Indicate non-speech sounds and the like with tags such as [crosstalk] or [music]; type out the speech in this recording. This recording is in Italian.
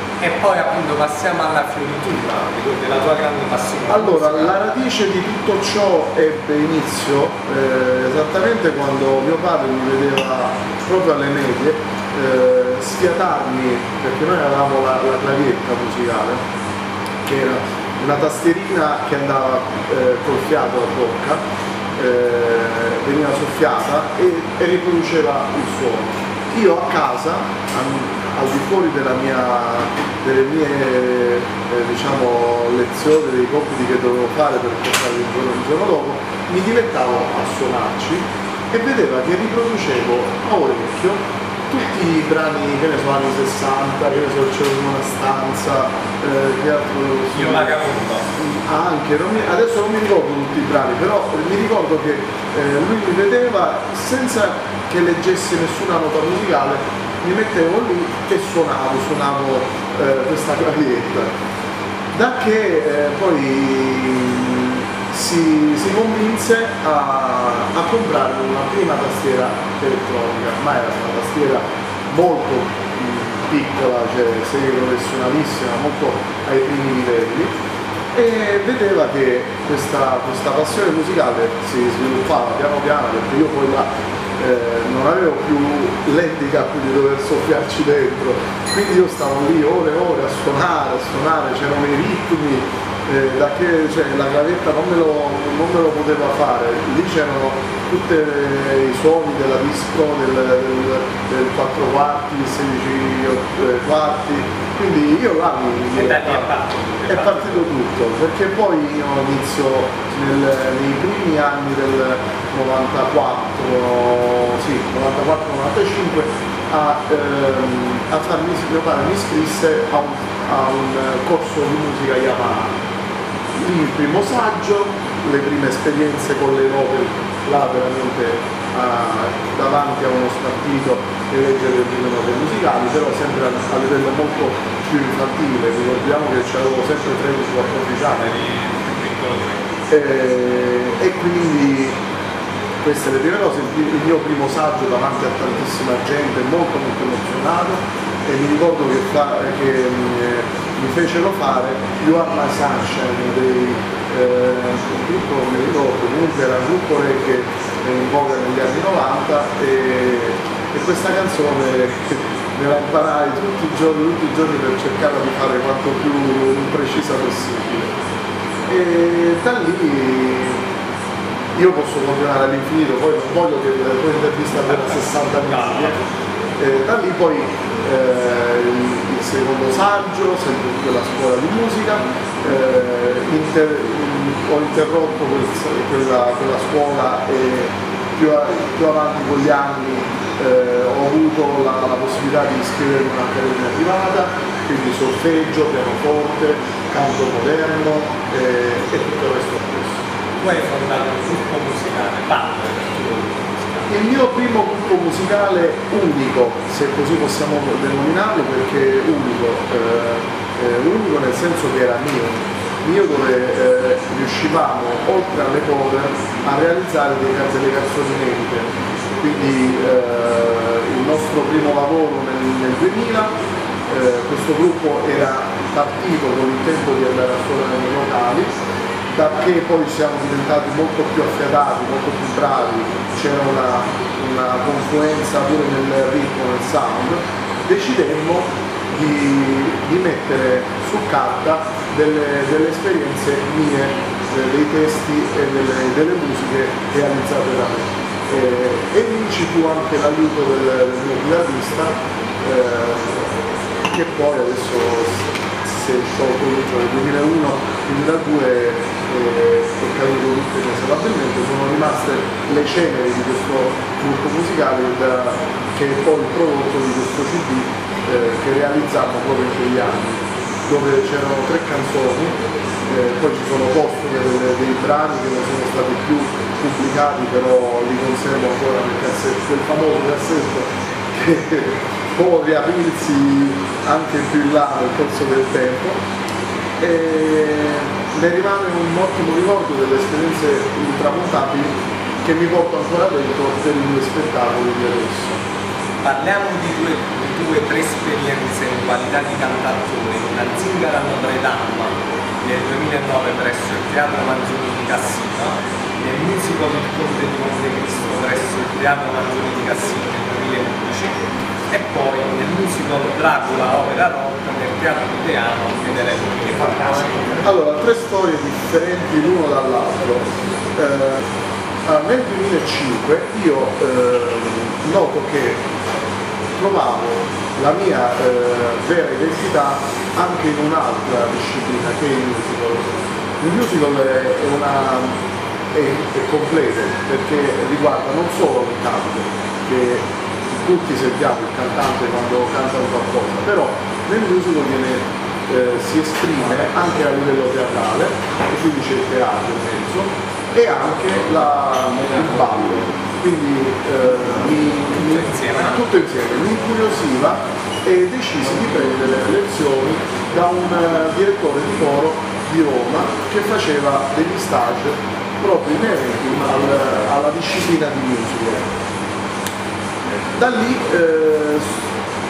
E poi appunto passiamo alla fioritura della tua grande passione. Allora, la radice di tutto ciò ebbe inizio eh, esattamente quando mio padre mi vedeva proprio alle medie eh, sfiatarmi, perché noi avevamo la, la clavietta musicale, che era una tastierina che andava eh, col fiato a bocca, eh, veniva soffiata e, e riproduceva il suono. Io a casa, al di fuori mia, delle mie eh, diciamo, lezioni, dei compiti che dovevo fare per portare il giorno, il giorno dopo, mi dilettavo a suonarci e vedeva che riproducevo a orecchio tutti i brani, che ne so, anni 60, che ne so, c'era in una stanza, eh, che altro... Io la caputo. Anche, non mi, adesso non mi ricordo tutti i brani, però mi ricordo che eh, lui mi vedeva senza che leggessi nessuna nota musicale, mi mettevo lì e suonavo, suonavo eh, questa clavietta. Da che eh, poi si, si convinse a, a comprare una prima tastiera elettronica, ma era una tastiera molto piccola, cioè semi-professionalissima, molto ai primi livelli e vedeva che questa, questa passione musicale si sviluppava piano piano perché io poi là eh, non avevo più l'handicap di dover soffiarci dentro, quindi io stavo lì ore e ore a suonare, a suonare, c'erano i ritmi, eh, da che cioè, la gavetta non me, lo, non me lo poteva fare, lì c'erano tutti i suoni della disco, del, del, del 4 quarti, 16 eh, quarti, quindi io là mi, è, è partito tutto, perché poi io inizio nel, nei primi anni del 94, sì, 94-95 a, ehm, a farmi, padre mi iscrisse a un, a un corso di musica Yamaha lì il primo saggio, le prime esperienze con le note là veramente a, davanti a uno spartito e leggere le prime note musicali, però sempre a, a livello molto più infantile, ricordiamo che avevo sempre 13-14 anni. E, e quindi queste le prime cose, il mio primo saggio davanti a tantissima gente, molto molto emozionato. E mi ricordo che, fa, che eh, mi fecero fare You Are My Sunshine dei eh, gruppo non mi ricordo comunque era un gruppo che in voga negli anni 90 e, e questa canzone [laughs] me la imparai tutti i giorni, tutti i giorni per cercare di fare quanto più precisa possibile. E da lì io posso continuare all'infinito, poi non voglio che la tua intervista dura 60 minuti. Eh. Da lì poi eh, il, secondo saggio, sempre quella scuola di musica, eh, inter- ho interrotto quel- quella, quella scuola e più, a- più avanti con gli anni eh, ho avuto la, la possibilità di iscrivermi in un'accademia privata, quindi solfeggio, pianoforte, canto moderno eh, e tutto il resto. Tu hai fondato un gruppo musicale, parte del tuo gruppo musicale. Il mio primo gruppo musicale unico, se così possiamo denominarlo, perché unico, eh, eh, unico nel senso che era mio, mio dove eh, riuscivamo oltre alle cover a realizzare delle canzoni inedite. Quindi eh, il nostro primo lavoro nel, nel 2000, eh, questo gruppo era partito con il tempo di andare a suonare nei locali, da che poi siamo diventati molto più affiatati, molto più bravi, c'era una, una confluenza pure nel ritmo, nel sound, decidemmo di, di mettere su carta delle, delle esperienze mie, de- dei testi e delle, delle musiche realizzate da me. Eh, e lì ci fu anche l'aiuto del, del mio chitarrista, eh, che poi adesso è sciolto nel 2001-2002 e è caduto tutto inesorabilmente, sono rimaste le ceneri di questo gruppo musicale che è poi il prodotto di questo CD eh, che realizzammo proprio in quegli anni, dove c'erano tre canzoni, eh, poi ci sono postume dei brani che non sono stati più pubblicati, però li conservo ancora nel cassetto, quel famoso cassetto che [laughs] può riaprirsi anche più in là nel corso del tempo. E ne rimane un ottimo ricordo delle esperienze intramontabili che mi porto ancora dentro per i due spettacoli di adesso. Parliamo di due, di due tre esperienze in qualità di cantautore, una zingara Notre Dame nel 2009 presso il Teatro Manzoni di Cassino, nel musical Il Conte di Montecristo presso il Teatro Manzoni di Cassino nel 2011 e poi nel musical Dracula Opera Rock nel Teatro Teano Luchini Allora, tre storie differenti l'uno dall'altro. Eh, nel 2005 io eh, noto che trovavo la mia eh, vera identità anche in un'altra disciplina che è il musical. Il musical è una, è, è completo perché riguarda non solo il canto, che tutti sentiamo il cantante quando cantano qualcosa, però nel musical viene, eh, si esprime anche a livello teatrale, e quindi c'è il teatro in mezzo, e anche la- il ballo. Quindi eh, mi, mi- tutto insieme mi incuriosiva e decisi di prendere lezioni da un eh, direttore di coro di Roma che faceva degli stage proprio inerenti al- alla disciplina di musical. Da lì eh,